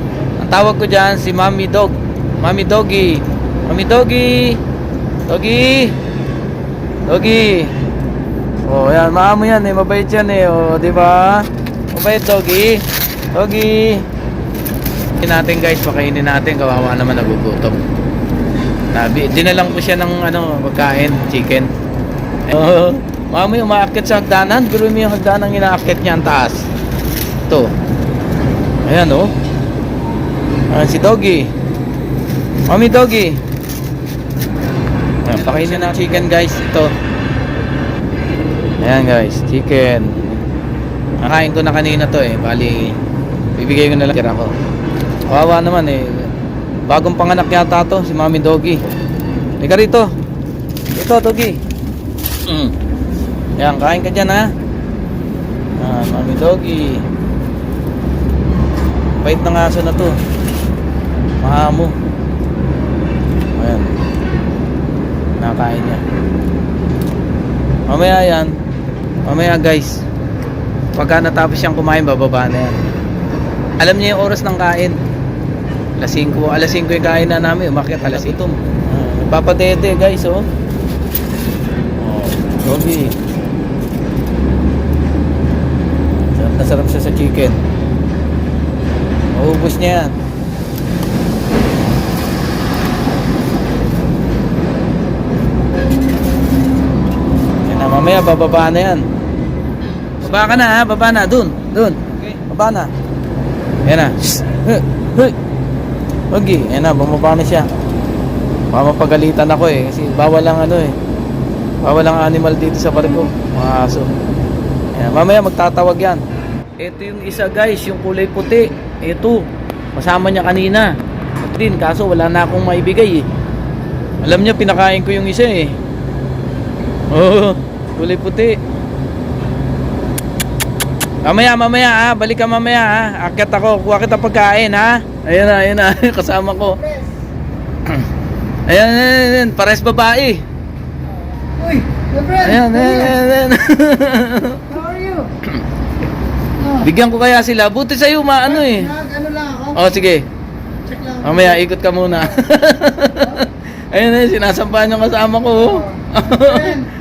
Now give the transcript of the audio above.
Ang tawag ko dyan, si Mami Dog. Mami Doggy. Mami Doggy. Doggy. Doggy. Oh, ayan. Maamo yan eh. Mabait yan eh. Oh, di ba? Mabait, Doggy. Doggy. Pakainin natin guys, pakainin natin. Kawawa naman nagugutom. Nabi, dinalang ko siya ng ano, pagkain, chicken. Oh, mami umaakyat sa hagdanan. Pero yung hagdanan inaakyat niya ang taas. Ito. Ayan oh. Ah, si Doggy. Mami Doggy. Ayan, pakainin na chicken guys. Ito. Ayan guys, chicken. Nakain ko na kanina to eh. Bali, bibigay ko na lang tira ko. Kawawa naman eh. Bagong panganak yata to, si Mami Doggy. Halika rito. Ito, Doggy. Mm. Yan, kain ka dyan ha. Ah, Mami Doggy. Bait ng aso na to. Mahamo. Ayan. Nakain niya. Mamaya yan. Mamaya guys. Pagka natapos siyang kumain, bababa na yan. Alam niya yung oras ng kain. Alas 5, alas 5 yung kain na namin, umakyat alas 7. Uh, papatete guys, oh. Oh, doggy. Sarap na sarap siya sa chicken. Maubos niya yan. Yan na, mamaya bababa na yan. Baba ka na ha, baba na, dun, dun. Baba na. Yan na. Shhh. Hey. Okay, ayan na, bumaba na siya. Baka mapagalitan ako eh, kasi bawal lang ano eh. Bawal lang animal dito sa barko, mga aso. Ayan, mamaya magtatawag yan. Ito yung isa guys, yung kulay puti. Ito, kasama niya kanina. Din, kaso wala na akong maibigay eh. Alam niya, pinakain ko yung isa eh. Oh, kulay puti. Mamaya, mamaya ha. Balik ka mamaya ha. Akyat ako. Kuha kita pagkain ha. Ayan na, ayan na. Kasama ko. Ayan, ayan, ayan. Pares babae. Uy, my friend! Ayan, ayan, ayan, ayan. How are you? Oh, Bigyan ko kaya sila. Buti sa'yo, maano eh. ano lang ako? Oh, sige. Check lang. Mamaya, ikot ka muna. Ayan na, sinasampahan yung kasama ko. oh. Friend,